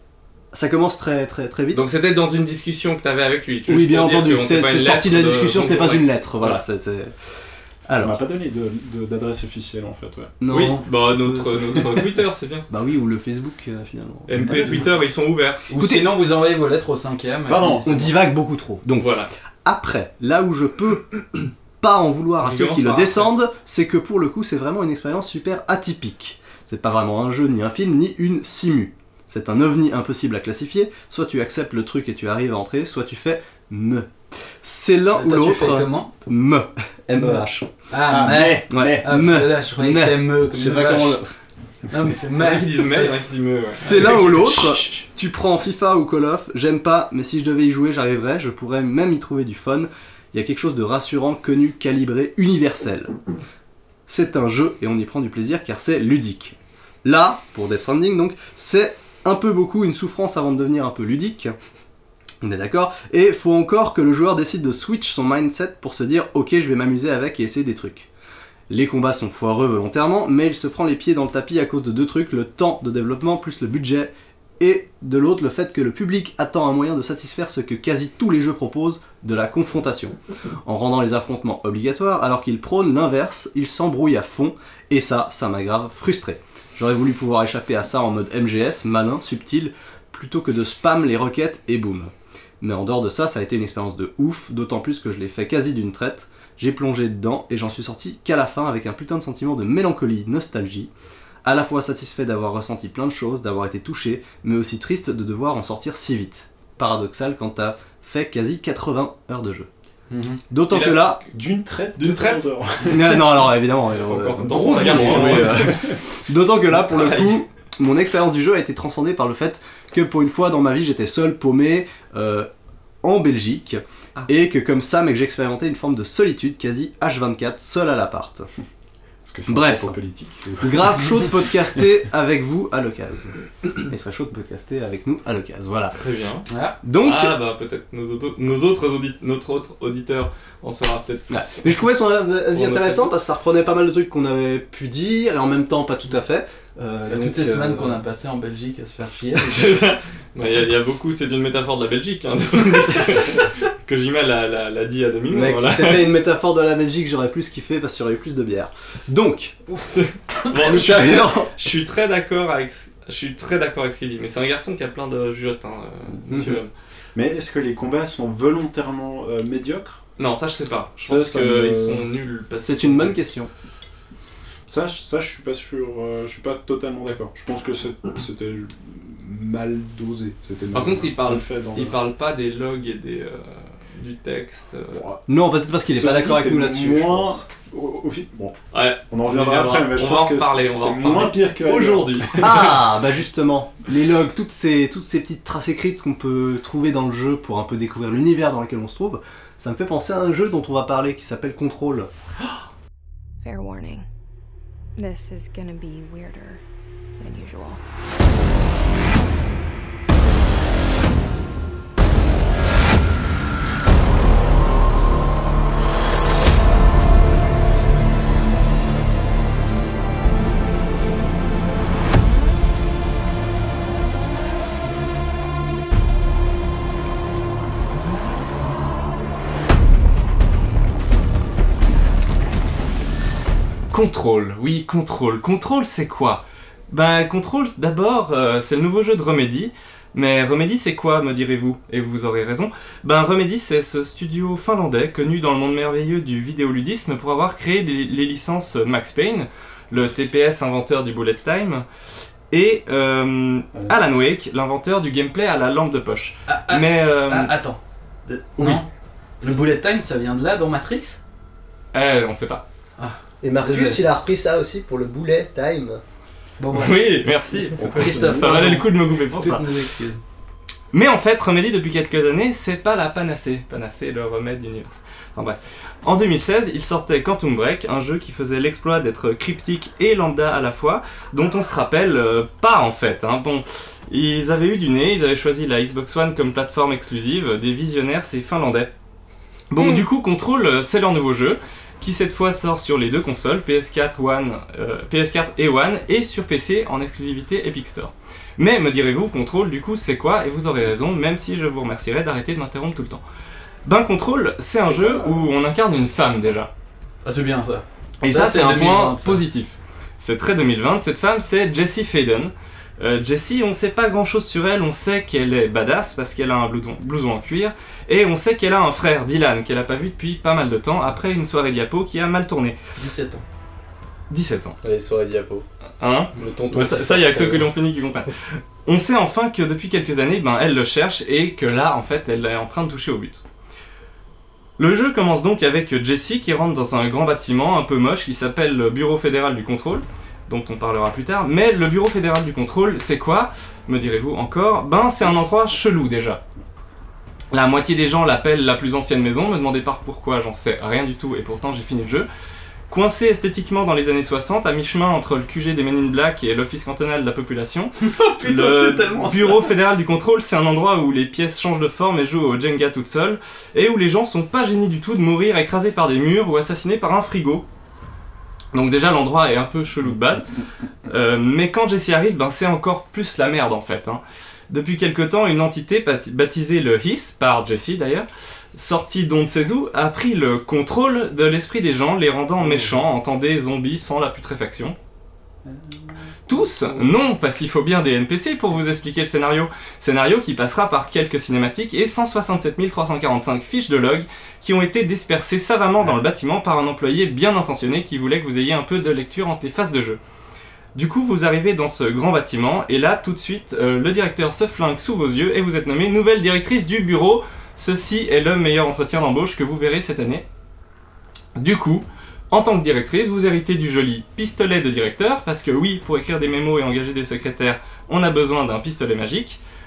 ça commence très très très vite. Donc c'était dans une discussion que t'avais avec lui. oui, juste bien entendu, c'est sorti de la discussion, ce n'est pas une lettre, voilà. Ouais. c'est- c'est- On m'a Alors, pas donné de- de- d'adresse officielle en fait. Ouais. non. Oui, bah notre, notre Twitter, c'est bien. Bah oui, ou le Facebook euh, finalement. MP Twitter, ils sont ouverts. Ou Écoutez- sinon, vous envoyez vos lettres au cinquième. Pardon, et On bon. divague beaucoup trop. Donc, voilà. Après, là où je peux pas en vouloir à ceux qui le descendent, c'est que pour le coup, c'est vraiment une expérience super atypique. C'est pas vraiment un jeu, ni un film, ni une simu. C'est un ovni impossible à classifier. Soit tu acceptes le truc et tu arrives à entrer, soit tu fais me. C'est l'un ou l'autre. comment Me. M-E-H. Ah, mais. Ouais. Ah, me. que là, je croyais que Mais. c'était me. Comme Je sais pas comment le- Non, mais c'est qui disent mais, il y en a qui disent me, ouais. C'est l'un ou l'autre. Tu prends FIFA ou Call of, j'aime pas, mais si je devais y jouer, j'arriverais, je pourrais même y trouver du fun. Il y a quelque chose de rassurant, connu, calibré, universel. C'est un jeu et on y prend du plaisir car c'est ludique. Là, pour Death Stranding, donc, c'est un peu beaucoup une souffrance avant de devenir un peu ludique. On est d'accord Et faut encore que le joueur décide de switch son mindset pour se dire ok, je vais m'amuser avec et essayer des trucs. Les combats sont foireux volontairement, mais il se prend les pieds dans le tapis à cause de deux trucs, le temps de développement plus le budget, et de l'autre le fait que le public attend un moyen de satisfaire ce que quasi tous les jeux proposent, de la confrontation. En rendant les affrontements obligatoires, alors qu'il prône l'inverse, il s'embrouille à fond, et ça, ça m'a grave frustré. J'aurais voulu pouvoir échapper à ça en mode MGS, malin, subtil, plutôt que de spam les requêtes et boum. Mais en dehors de ça, ça a été une expérience de ouf, d'autant plus que je l'ai fait quasi d'une traite. J'ai plongé dedans et j'en suis sorti qu'à la fin avec un putain de sentiment de mélancolie, nostalgie. À la fois satisfait d'avoir ressenti plein de choses, d'avoir été touché, mais aussi triste de devoir en sortir si vite. Paradoxal quand t'as fait quasi 80 heures de jeu. D'autant Et que là, D'une traite D'une traite 30 heures. non, non, alors évidemment, euh, Encore euh. D'autant que là, pour le coup, mon expérience du jeu a été transcendée par le fait que pour une fois dans ma vie, j'étais seul, paumé, euh, en Belgique, Ah. et que comme ça, mec, j'ai expérimenté une forme de solitude quasi H24, seul à l'appart. Parce que c'est Bref. un peu politique. Grave chaud de podcaster avec vous à l'occasion. Il serait chaud de podcaster avec nous à l'occasion, voilà. Très bien. Voilà. Donc, ah bah peut-être nos, auto- nos autres notre autre auditeur en saura peut-être plus. Ouais. Mais je trouvais son avis intéressant parce que ça reprenait pas mal de trucs qu'on avait pu dire et en même temps pas tout à fait. Euh, Il y a donc, toutes euh, semaines qu'on a passé en Belgique à se faire chier. Il y, a- il y a beaucoup, c'est une métaphore de la Belgique, hein, que Jima l'a, l'a, l'a dit à demi Mec, voilà. si c'était une métaphore de la Belgique, j'aurais plus kiffé parce qu'il y aurait eu plus de bière. Donc, Bon, je, suis, non. je suis très d'accord avec, ce- je suis très d'accord avec ce qu'il dit, mais c'est un garçon qui a plein de jugeotes, hein, euh, monsieur Mhm. Mais est-ce que les combats sont volontairement euh, médiocres? Non, ça je sais pas. Je Ça, pense qu'ils me- sont nuls. parce c'est une bonne nuls. question. ça, je- ça, je suis pas sûr. euh, je suis pas totalement d'accord. Je pense que c'était mal dosé. C'était Par mal- contre, il parle- mal Il le- parle pas des logs et des, euh, du texte. euh. Bon, Non, peut-être parce qu'il est pas d'accord avec nous là-dessus. je moins-. Au, au fi- bon, Ouais, on en reviendra viendra. après, mais je On va pense en que c'est on va en c'est reparler. moins pire que aujourd'hui. Ah, bah justement, les logs, toutes ces, toutes ces petites traces écrites qu'on peut trouver dans le jeu pour un peu découvrir l'univers dans lequel on se trouve, ça me fait penser à un jeu dont on va parler qui s'appelle Control. Fair warning. This is gonna be weirder Contrôle, oui, contrôle. Contrôle, c'est quoi? Ben, contrôle, d'abord, euh, c'est le nouveau jeu de Remedy. Mais Remedy, c'est quoi, me direz-vous? Et vous aurez raison. Ben, Remedy, c'est ce studio finlandais connu dans le monde merveilleux du vidéoludisme pour avoir créé des- les licences Max Payne, le TPS inventeur du bullet time, et euh, Alan Wake, l'inventeur du gameplay à la lampe de poche. Ah, ah, Mais euh, ah, attends. Euh, oui. Non. Le bullet time, ça vient de là dans Matrix? Eh, on sait pas. Et Désolé. il a repris ça aussi pour le bullet time. Bon. Oui, merci. Christophe, ça valait le coup de me couper pour ça. Toutes nos excuses. Mais en fait, Remedy depuis quelques années, c'est pas la panacée. Panacée, le remède universel. Enfin bref. En 2016, il sortait Quantum Break, un jeu qui faisait l'exploit d'être cryptique et lambda à la fois, dont on se rappelle euh, pas en fait. hein. Bon, ils avaient eu du nez, ils avaient choisi la Xbox One comme plateforme exclusive, des visionnaires, c'est finlandais. Bon, Mm. du coup, Control, euh, c'est leur nouveau jeu, qui cette fois sort sur les deux consoles, PS4, One, euh, PS4 et One, et sur PC en exclusivité Epic Store. Mais me direz-vous, Control, du coup, c'est quoi? Et vous aurez raison, même si je vous remercierai d'arrêter de m'interrompre tout le temps. Ben, Control, c'est un jeu où on incarne une femme déjà. Ah, c'est bien ça. Et Ça, ça, c'est c'est un 2020, point ça. positif. C'est très 2020. Cette femme, c'est Jessie Faden. Euh, Jessie, on sait pas grand chose sur elle. On sait qu'elle est badass parce qu'elle a un blouson, blouson en cuir. Et on sait qu'elle a un frère, Dylan, qu'elle a pas vu depuis pas mal de temps après une soirée diapo qui a mal tourné. 17 ans. 17 ans. Allez, soirée diapo. Hein Le tonton. Ça, ça, y a que ceux qui l'ont fini qui comprennent. On sait enfin que depuis quelques années, ben, elle le cherche et que là, en fait, elle est en train de toucher au but. Le jeu commence donc avec Jessie qui rentre dans un grand bâtiment un peu moche qui s'appelle le Bureau fédéral du contrôle, dont on parlera plus tard. Mais le Bureau fédéral du contrôle, c'est quoi Me direz-vous encore? Ben, c'est un endroit chelou déjà. La moitié des gens l'appellent la plus ancienne maison, me demandez pas pourquoi, j'en sais rien du tout et pourtant j'ai fini le jeu. Coincé esthétiquement dans les années 60, à mi-chemin entre le QG des Men in Black et l'Office cantonal de la population, le Bureau fédéral du contrôle, c'est un endroit où les pièces changent de forme et jouent au Jenga toutes seules, et où les gens sont pas gênés du tout de mourir écrasés par des murs ou assassinés par un frigo. Donc déjà l'endroit est un peu chelou de base, Euh, mais quand Jessie arrive, ben c'est encore plus la merde en fait. hein. Depuis quelque temps, une entité baptisée le Hiss, par Jessie d'ailleurs, sortie d'on a pris le contrôle de l'esprit des gens, les rendant méchants, entendez zombies sans la putréfaction. Tous Non, parce qu'il faut bien des NPC pour vous expliquer le scénario. Scénario qui passera par quelques cinématiques et 167 345 fiches de log qui ont été dispersées savamment dans le bâtiment par un employé bien intentionné qui voulait que vous ayez un peu de lecture entre les phases de jeu. Du coup, vous arrivez dans ce grand bâtiment et là, tout de suite, euh, le directeur se flingue sous vos yeux et vous êtes nommée nouvelle directrice du bureau. Ceci est le meilleur entretien d'embauche que vous verrez cette année. Du coup, en tant que directrice, vous héritez du joli pistolet de directeur, parce que oui, pour écrire des mémos et engager des secrétaires, on a besoin d'un pistolet magique.